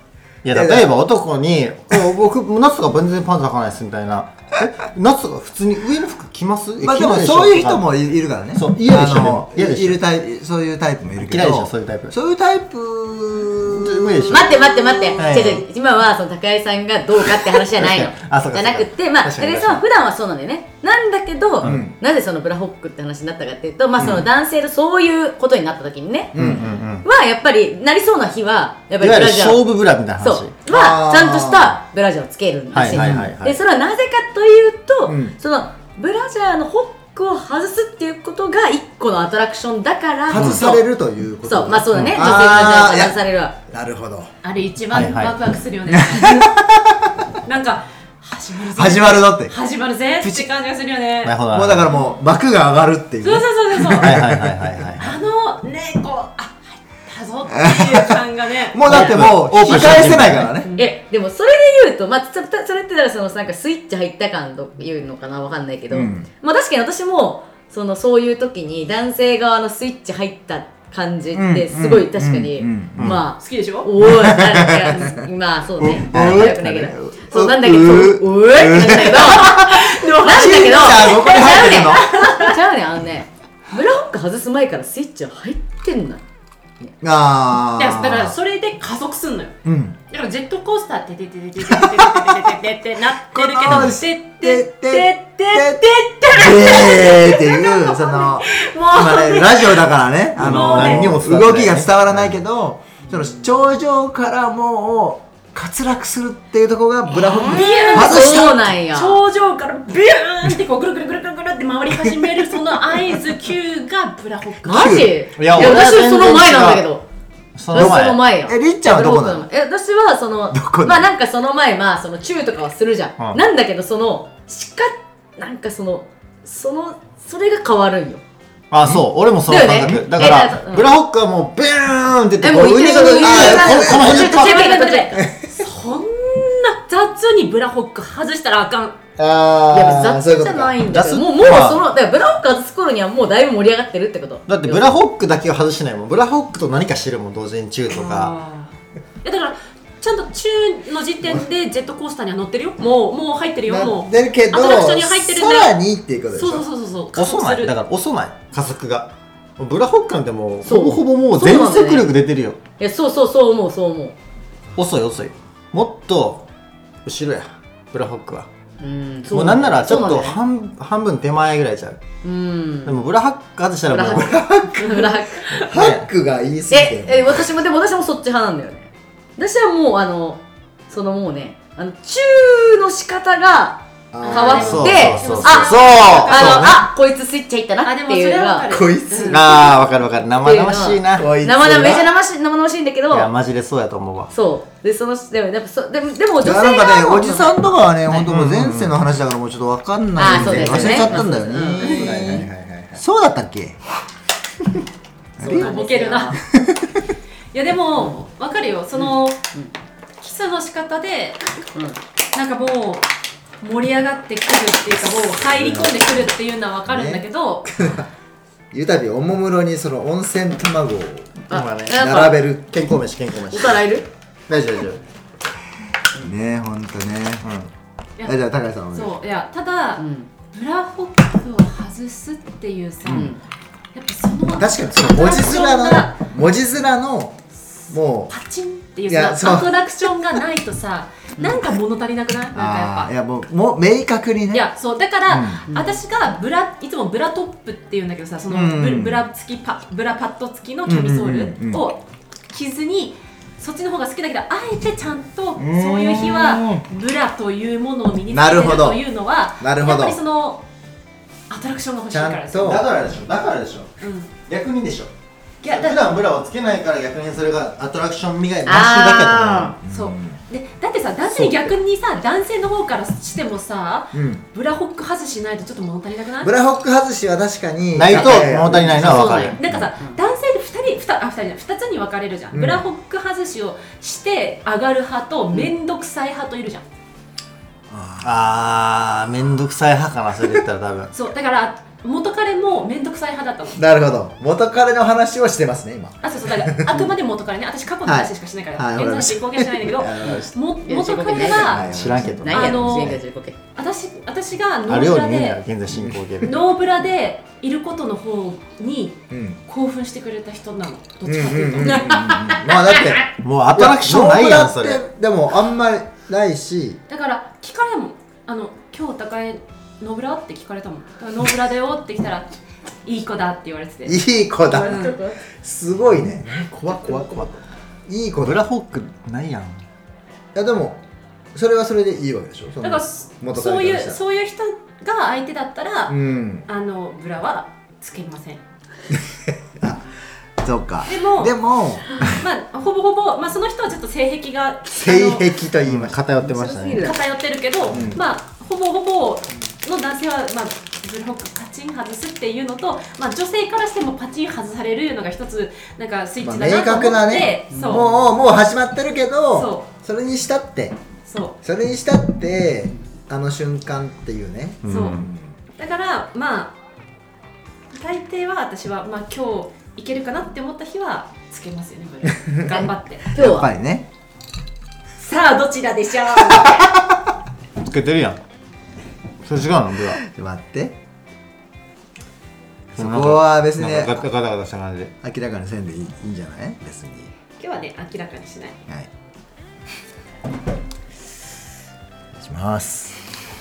いや例えば男に「お僕夏とか全然パンツ履かないです」みたいな「え夏とか普通に上の服着ます?え」まあでも着なそういう人とかもいいるからねそう嫌でしょあのでも嫌でしょいるタイプそういうタイプもいるけど嫌でしょそういうタイプそういうタイプ無理でしょ待って待って待って、はい違う違う今はその高井さんがどうかって話じゃないの 確かにあそうかじゃなくてまあ確かに高井さんは普段はそうなんだよねなんだけど、んなぜそのブラホックって話になったかっていうとまあその男性のそういうことになった時にね、うんうんうんはやっぱりなりそうな日はやっぱいりわゆブるラジャー勝負ブラみたいな話そうはあーちゃんとしたブラジャーをつけるんですよ、はいはいはいはいでそれはなぜかというと、うんそのブラジャーのホックを外すっていうことが一個のアトラクションだから外されるということそうまあそうだね、ん女性ブラあージいやャーが外されるわなるほどあれ一はい番はいワクワク するよね。なんか始まるぜ。始まるのって始まるぜって感じがするよね。なるほどなもうだからもう幕が上がるっていうそうそうねそうそう。はいはいはいはいはいあのねこうあ入ったぞっていう感がね。もうだってもうオープン引き返せないからねえでもそれで言うと、まあ、つたそれってだからそのなんかスイッチ入った感というのかなわかんないけど、うんまあ確かに私もそのそういう時に男性側のスイッチ入った感じってすごい確かに、うんうんうんうんまあ好きでしょ。おおなんかまあそうねう仲良くないけどうそうなんだけどうううえってなんだけどなんだけしんちどゃんここに入ってるのちゃうねんちゃうねんあのねブラホック外す前からスイッチは入ってんだあだーからだからそれで加速すんのよ。うんだからジェットコースターてててててててててててなってるけどててててててえーっていうそのも今ねうラジオだからねあのもうね何にも伝わってない動きが伝わらないけどその頂上からもう滑落するっていうところがブラホック外しそうたなんや頂上からビューンってこうぐるぐるぐるぐるぐるって回り始めるその合図球がブラホック。マジいいやや俺は私その前なんだけど そ私の前その前よえりっちゃんはどこなのえ私はそのこなのまあなんかその前まあそのチューとかはするじゃん、うんなんだけどそのしかなんかそのそのそれが変わるんよあそう俺もその感だよ覚ねだかえだらからブラホックはもうビューンってえこもういけるいけるいけるあーここのち辺ょっでとパちッょっとちょっとそんな雑にブラホック外したらあかん。いやああ雑じゃないんだけどもうもうそのだからブラホック外す頃にはもうだいぶ盛り上がってるってことだってブラホックだけは外してないもんブラホックと何かしてるもん同時に中とかあーいやだからちゃんと中の時点でジェットコースターには乗ってるよもうもう入ってるよなもっうてるけどアトラクションに入ってるんさだよらにっていうことでしょそうそうそうそう加遅速なすいるだから遅ない加速がブラホックなんてもうそうほぼほぼもう全速力出てるよ、いやそうそうそう思うそう思う遅い遅いもっと後ろやブラホックはうんそもううなんならちょっそうとなんだよね半,、半分手前ぐらいちゃううんでもブラハック外したらもうブラブラホックハックが言い過ぎてええ私もでも私もそっち派なんだよね私はもうあのそのもうねあのチューの仕方が変変わってそうそうそうそうあああのあこいつスイッチ入ったなあっでもてそいうれのはわがかるこいそつうあーわかるわかる生々しいなこいつ生々めっちゃ生々しい生々しいんだけどいやマジでそうやと思うわそうでそのでもやっぱそでもでも女性いやがなんかねおじんさんとかはねは本い当もう前世の話だからもうちょっとわかんないんであーそうです忘よねれちゃったんだよねまあそうですねはいはいはいいはいそうだったっけそうなんですよボケるな いやでも分かるよその、キスの仕方でうんなんかもう盛り上がってくるっていうかもう入り込んでくるっていうのは分かるんだけど、ゆたびおもむろにその温泉卵をあ今ねなんか並べる健康飯健康お飯皿いる大丈夫大丈夫ね本当ねいやあじゃあ高橋さんお願いしますそういやただ、うんブラホックを外すっていうさ、んやっぱそ確のかにその文字面アトラクションがの文字面のもパチンっていういやさそうアトラクションがないとさなんか物足りなくないなんうかやあっあぱいやもうもう明確にねいやそうだかうら、私がブラいつもブラトップっていうんだけどさそのうんブ,、ブラ付きパブラパッド付きのキャミソうんうんうんーうんルを着ずにそっちの方が好きだけどあえてちゃんとそういう日はブラというものを身につなけるるほどというのはなるほどやっぱりそのアトラクションが欲しいからですよちゃんとからでしょだからでしょうん、逆にでしょいやだ段ブラをつけないから逆にそれがアトラクション磨いてあそうでだってさ男性逆にさ男性の方からしてもさうんブラホック外しないとちょっと物足りなくないブラホック外しは確かにないとやや物足りないのは分かそうるだよなんかさ、うん男性で2人 2, あ二人じゃない二つに分かれるじゃん、うんブラホック外しをして上がる派と面倒くさい派といるじゃん、あーめんどくさい派かなそれで言ったら多 分そうだから元彼も面倒くさい派だったのなるほど元彼の話をしてますね今あそうそうだからあくまで元彼ね私過去の話しかしないから、はいはい現在進行形じゃないんだわかりましけどもいや元彼はいが知らんけどーないやあのろー人間15系私私がノあーるよブうラに言うならで現在進行形でノーブラでいることの方にうん興奮してくれた人なのどっちかうんっうてんいうと、うんうんうんまあだってもうアトラクションないやんそノーブれラってでもあんまりないしだから聞かれたもんあの今日高江ノブラって聞かれたもんだからノブラだよって来たらいい子だって言われてていい子だうんすごいね怖っ怖っ怖っいい子ブだラホックないやんいやでもそれはそれでいいわけでしょそのだから元そう彼いからうしたらそういう人が相手だったら、うんあのブラはつけませんそうかでもでもまあほぼほぼ、まあ、その人はちょっと性癖が 性あ癖と言いました偏ってました強すぎるねの偏ってるけど、んまあほぼほぼの男性はまあブロックカチン外すっていうのと、まあ、女性からしてもパチン外されるのが一つなんかスイッまあチだ明なと思って、確なねそうもうもう始まってるけどそそれにしたってそうそれにしたってあの瞬間っていうねそうだからまあ大抵は私は、まあ、今日いけるかなって思った日はつけますよねこれ 頑張って今日やっぱはりねさあどちらでしょうつけてるやんそれ違うのブラちょっと待ってそこは別になんかガタガタガタした感じで明らかにせんでいいいいんじゃない別に 今日はね明らかにしないはいお願いします、えーはい